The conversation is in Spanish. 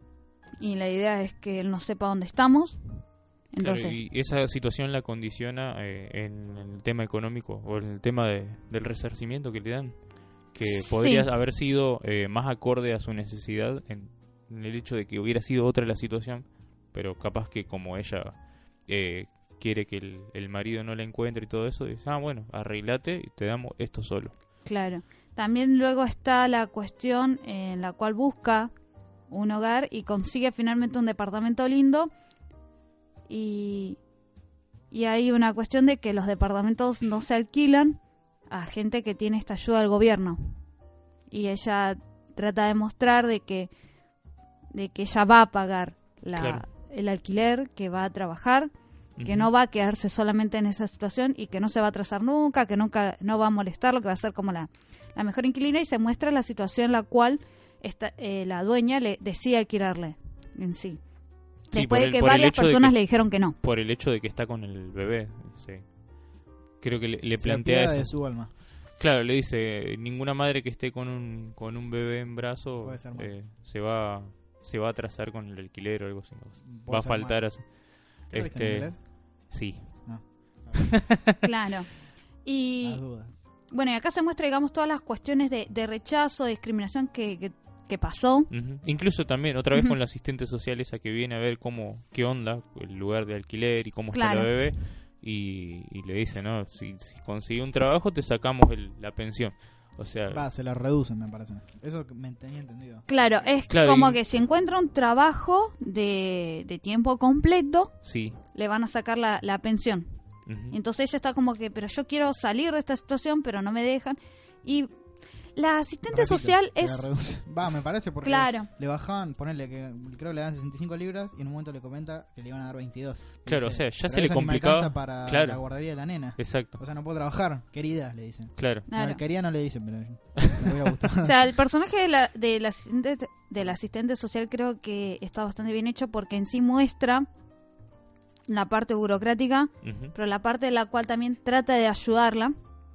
y la idea es que él no sepa dónde estamos. Claro, Entonces, y esa situación la condiciona eh, en el tema económico o en el tema de- del resarcimiento que le dan. Que Sí. podría haber sido eh, más acorde a su necesidad en, en el hecho de que hubiera sido otra la situación, pero capaz que como ella eh, quiere que el, el marido no la encuentre y todo eso, dice, ah, bueno, arreglate y te damos esto solo. Claro. También luego está la cuestión eh, en la cual busca un hogar y consigue finalmente un departamento lindo. Y, y hay una cuestión de que los departamentos no se alquilan a gente que tiene esta ayuda del gobierno. Y ella trata de mostrar de que, de que ella va a pagar la- Claro. el alquiler, que va a trabajar que Ujú. no va a quedarse solamente en esa situación y que no se va a atrasar nunca, que nunca no va a molestarlo, que va a ser como la, la mejor inquilina y se muestra la situación en la cual esta, eh, la dueña le decía alquilarle en sí. Sí, Después por de el- que por el varias hecho de personas que- le dijeron que no. por el hecho de que está con el bebé. sí. Creo que le, le Se plantea apiada eso. de su alma. Claro, le dice, ninguna madre que esté con un, con un bebé en brazo Puede ser madre. eh, se va se va a atrasar con el alquiler o algo así. Puede Va a ser faltar madre. así. ¿Lo viste en Este, inglés? sí. claro. Y Las dudas. bueno, y acá se muestra, digamos, todas las cuestiones de, de rechazo, de discriminación que, que, que pasó. Ujú. Incluso también, otra vez Ujú. con la asistente social esa que viene a ver cómo, qué onda, el lugar de alquiler y cómo está Claro. la bebé. Y, y le dice, no, si, si consigue un trabajo te sacamos el- la pensión. O sea, Va, se las reducen, me parece. Eso que me tenía entendido. Claro, es Claro, como y- que si encuentra un trabajo de, de tiempo completo, sí. le van a sacar la, la pensión. Ujú. Entonces ella está como que, pero yo quiero salir de esta situación, pero no me dejan. Y la asistente Repito, social se es... la reducen. Va, me parece, porque Claro. le bajaban, ponerle que creo que le dan 65 libras y en un momento le comenta que le iban a dar 22. Y Claro, o sea, ya "Pero se le eso ni me complicaba". alcanza para Claro. la guardería de la nena. Exacto, O sea, no puedo trabajar, querida, le dicen. claro. Claro. No, querida no le dicen, pero me hubiera gustado. O sea, el personaje de la, de la asistente, del asistente social creo que está bastante bien hecho porque en sí muestra la parte burocrática, Ujú. pero la parte en la cual también trata de ayudarla